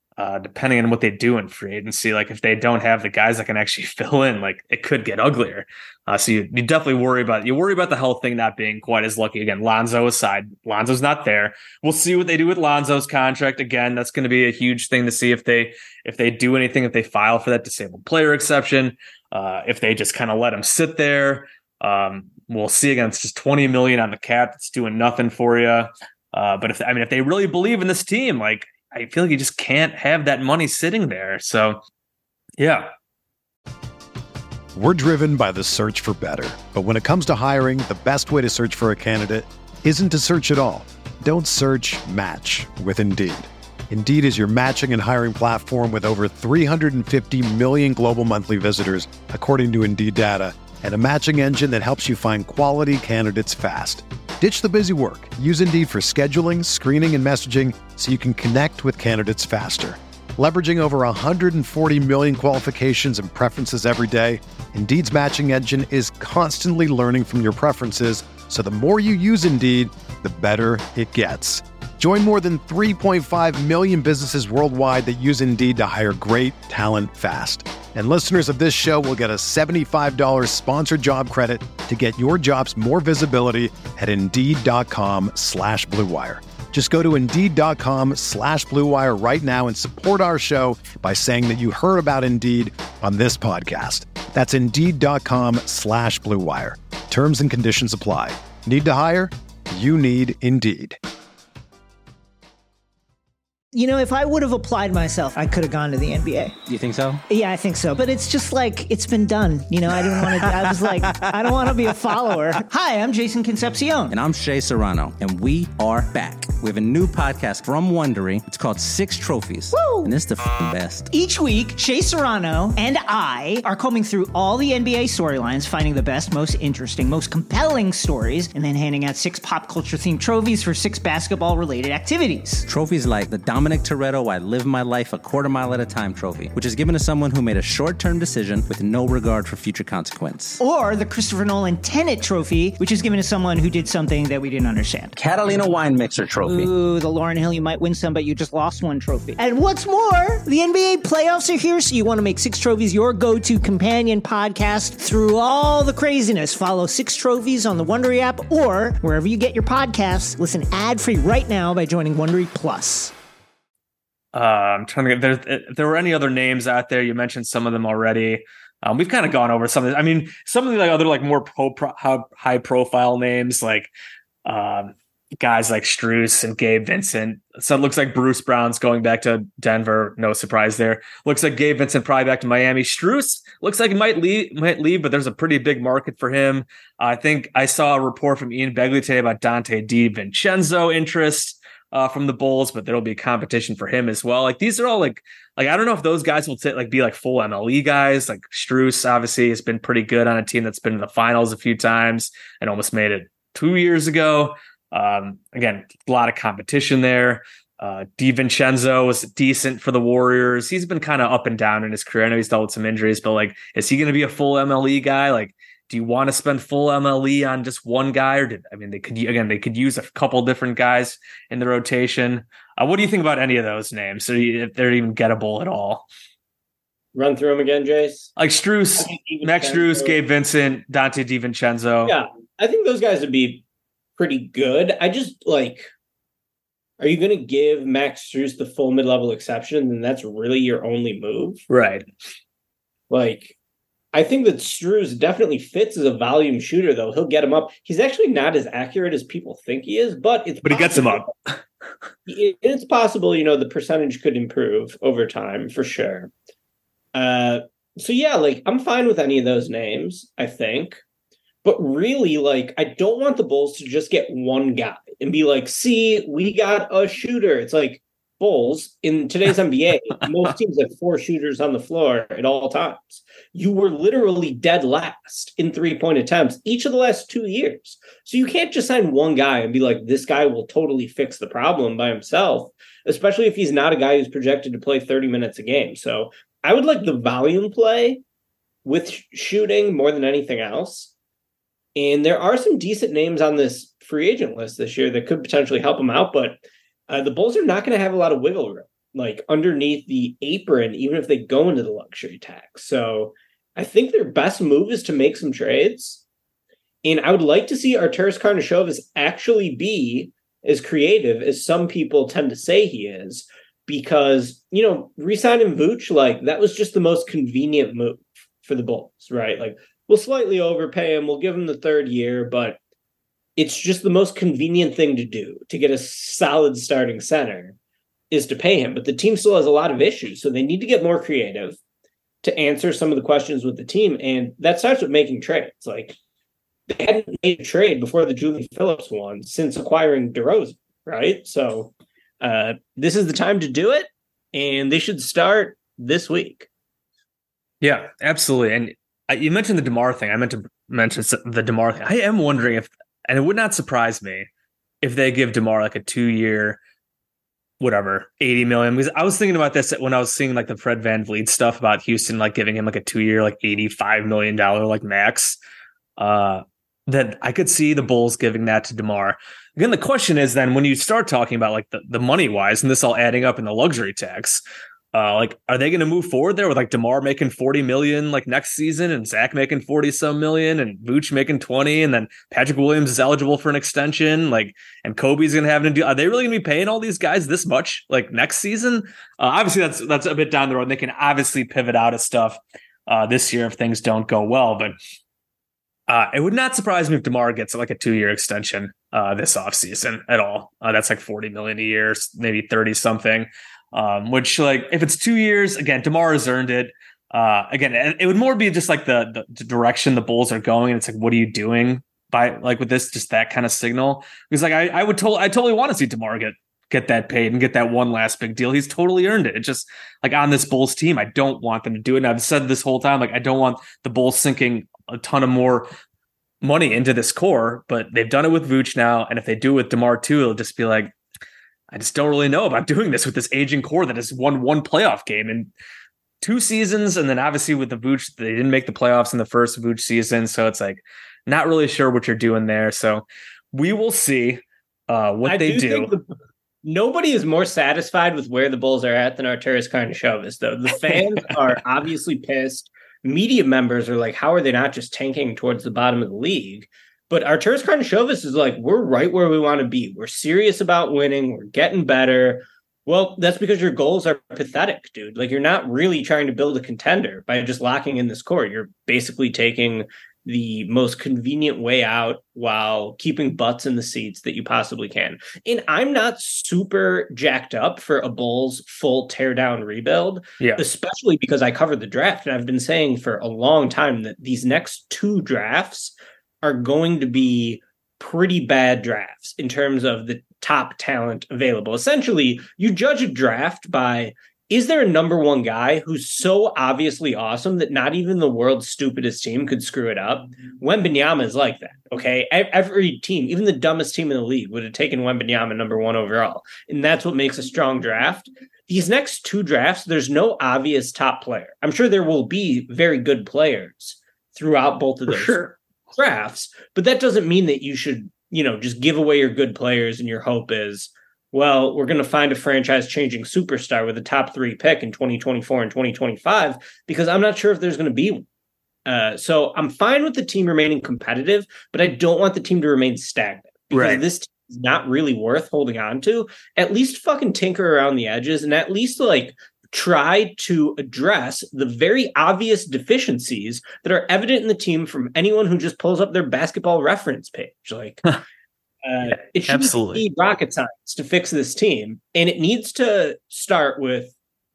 uh, depending on what they do in free agency. Like if they don't have the guys that can actually fill in, like it could get uglier. Uh, so you, you definitely worry about you worry about the health thing not being quite as lucky. Again, Lonzo aside, Lonzo's not there. We'll see what they do with Lonzo's contract. Again, that's going to be a huge thing to see if they if they do anything, if they file for that disabled player exception, uh, if they just kind of let him sit there. Um, we'll see. Again, it's just twenty million on the cap. It's doing nothing for you. Uh, but if I mean, if they really believe in this team, like I feel like you just can't have that money sitting there. So, yeah. We're driven by the search for better. But when it comes to hiring, the best way to search for a candidate isn't to search at all. Don't search match with Indeed. Indeed is your matching and hiring platform with over 350 million global monthly visitors, according to Indeed data, and a matching engine that helps you find quality candidates fast. Ditch the busy work. Use Indeed for scheduling, screening, and messaging so you can connect with candidates faster. Leveraging over 140 million qualifications and preferences every day, Indeed's matching engine is constantly learning from your preferences, so the more you use Indeed, the better it gets. Join more than 3.5 million businesses worldwide that use Indeed to hire great talent fast. And listeners of this show will get a $75 sponsored job credit to get your jobs more visibility at Indeed.com slash BlueWire. Just go to Indeed.com slash BlueWire right now and support our show by saying that you heard about Indeed on this podcast. That's Indeed.com slash BlueWire. Terms and conditions apply. Need to hire? You need Indeed. You know, if I would have applied myself, I could have gone to the NBA. You think so? Yeah, I think so. But it's just like it's been done. You know, I didn't want to. I was like, I don't want to be a follower. Hi, I'm Jason Concepcion, and I'm Shea Serrano, and we are back. We have a new podcast from Wondery. It's called Six Trophies, Woo! and it's the best. Each week, Shea Serrano and I are combing through all the NBA storylines, finding the best, most interesting, most compelling stories, and then handing out six pop culture themed trophies for six basketball related activities. Trophies like the Dominic Toretto I Live My Life a Quarter Mile at a Time trophy, which is given to someone who made a short term decision with no regard for future consequence. Or the Christopher Nolan Tenet trophy, which is given to someone who did something that we didn't understand. Catalina Wine Mixer trophy. Ooh, the Lauryn Hill You Might Win Some, but you just lost one trophy. And what's more, the NBA playoffs are here, so you want to make Six Trophies your go to companion podcast through all the craziness. Follow Six Trophies on the Wondery app or wherever you get your podcasts. Listen ad free right now by joining Wondery Plus. Uh, I'm trying to get there. If there were any other names out there, you mentioned some of them already. Um, we've kind of gone over some of I mean, some of the like, other like more pro, pro, high profile names like um, guys like Strus and Gabe Vincent. So it looks like Bruce Brown's going back to Denver. No surprise there. Looks like Gabe Vincent probably back to Miami. Strus looks like he might leave, might leave, but there's a pretty big market for him. I think I saw a report from Ian Begley today about Donte DiVincenzo interest uh, from the Bulls, but there'll be a competition for him as well. Like these are all like like I don't know if those guys will t- like be like full MLE guys. Like Strus obviously has been pretty good on a team that's been in the finals a few times and almost made it two years ago. Um, again, a lot of competition there. Uh, DiVincenzo was decent for the Warriors. He's been kind of up and down in his career. I know he's dealt with some injuries, but like, is he going to be a full MLE guy? Like, do you want to spend full MLE on just one guy, or did I mean they could again they could use a couple different guys in the rotation? Uh, what do you think about any of those names? So if they're even gettable at all? Run through them again, Jace. Like Strus, Max Strus, Gabe Vincent, Donte DiVincenzo. Yeah, I think those guys would be pretty good. I just like are you going to give Max Strus the full mid level exception? Then that's really your only move. Right. Like, I think that Strus definitely fits as a volume shooter, though. He'll get him up. He's actually not as accurate as people think he is, but it's But he gets him possible- up. it's possible, you know, the percentage could improve over time for sure. Uh, so yeah, like I'm fine with any of those names, I think. But really, like, I don't want the Bulls to just get one guy and be like, see, we got a shooter. It's like Bulls in today's NBA, most teams have four shooters on the floor at all times. You were literally dead last in three point attempts each of the last two years. So you can't just sign one guy and be like, this guy will totally fix the problem by himself, especially if he's not a guy who's projected to play 30 minutes a game. So I would like the volume play with sh- shooting more than anything else. And there are some decent names on this free agent list this year that could potentially help him out, but uh, the Bulls are not going to have a lot of wiggle room, like underneath the apron, even if they go into the luxury tax. So I think their best move is to make some trades. And I would like to see Arturas Karnisovas actually be as creative as some people tend to say he is, because, you know, resigning Vooch, like that was just the most convenient move for the Bulls, right? Like we'll slightly overpay him, we'll give him the third year, but it's just the most convenient thing to do to get a solid starting center is to pay him. But the team still has a lot of issues, so they need to get more creative to answer some of the questions with the team, and that starts with making trades. Like they hadn't made a trade before the Julian Phillips one since acquiring DeRozan, right? So uh, this is the time to do it, and they should start this week. Yeah, absolutely. And uh, you mentioned the Demar thing. I meant to mention the Demar thing. I am wondering if, and it would not surprise me if they give Demar like a two-year, whatever, eighty million. Because I was thinking about this when I was seeing like the Fred VanVleet stuff about Houston, like giving him like a two-year, like eighty-five million dollar like max. Uh, that I could see the Bulls giving that to Demar. Again, the question is then when you start talking about like the, the money wise, and this all adding up in the luxury tax, uh, like, are they going to move forward there with like Demar making forty million like next season, and Zach making forty some million, and Vooch making twenty, and then Patrick Williams is eligible for an extension, like, and Coby's going to have to do. Are they really going to be paying all these guys this much like next season? Uh, obviously, that's that's a bit down the road. They can obviously pivot out of stuff uh, this year if things don't go well, but. Uh, it would not surprise me if Demar gets like a two-year extension uh, this offseason at all. Uh, that's like 40 million a year, maybe 30 something. Um, which like if it's two years, again, Demar has earned it. Uh, again, it would more be just like the, the direction the Bulls are going. And it's like, what are you doing by like with this? Just that kind of signal. Because like I, I would totally, I totally want to see Demar get get that paid and get that one last big deal. He's totally earned it. It's just like on this Bulls team, I don't want them to do it. And I've said this whole time, like I don't want the Bulls sinking a ton of more money into this core, but they've done it with Vooch now. And if they do it with DeMar too, it'll just be like, I just don't really know about doing this with this aging core that has won one playoff game in two seasons. And then obviously with the Vooch, they didn't make the playoffs in the first Vooch season. So it's like not really sure what you're doing there. So we will see uh, what I they do. think the- nobody is more satisfied with where the Bulls are at than Arturas Karnisovas, though. The fans are obviously pissed. Media members are like, how are they not just tanking towards the bottom of the league? But Arturas Karnisovas is like, we're right where we want to be. We're serious about winning. We're getting better. Well, that's because your goals are pathetic, dude. Like you're not really trying to build a contender by just locking in this core. You're basically taking the most convenient way out while keeping butts in the seats that you possibly can. And I'm not super jacked up for a Bulls full teardown rebuild, Yeah. especially because I covered the draft and I've been saying for a long time that these next two drafts are going to be pretty bad drafts in terms of the top talent available. Essentially, you judge a draft by is there a number one guy who's so obviously awesome that not even the world's stupidest team could screw it up? Wembenyama is like that. Okay, every team, even the dumbest team in the league, would have taken Wembenyama number one overall, and that's what makes a strong draft. These next two drafts, there's no obvious top player. I'm sure there will be very good players throughout both of For those sure. Drafts, but that doesn't mean that you should, you know, just give away your good players and your hope is, well, we're going to find a franchise changing superstar with a top three pick in 2024 and 2025, because I'm not sure if there's going to be one. Uh, so I'm fine with the team remaining competitive, but I don't want the team to remain stagnant because Right. this team is not really worth holding on to, at least fucking tinker around the edges and at least like try to address the very obvious deficiencies that are evident in the team from anyone who just pulls up their basketball reference page. Like, uh, it should absolutely. be rocket science to fix this team, and it needs to start with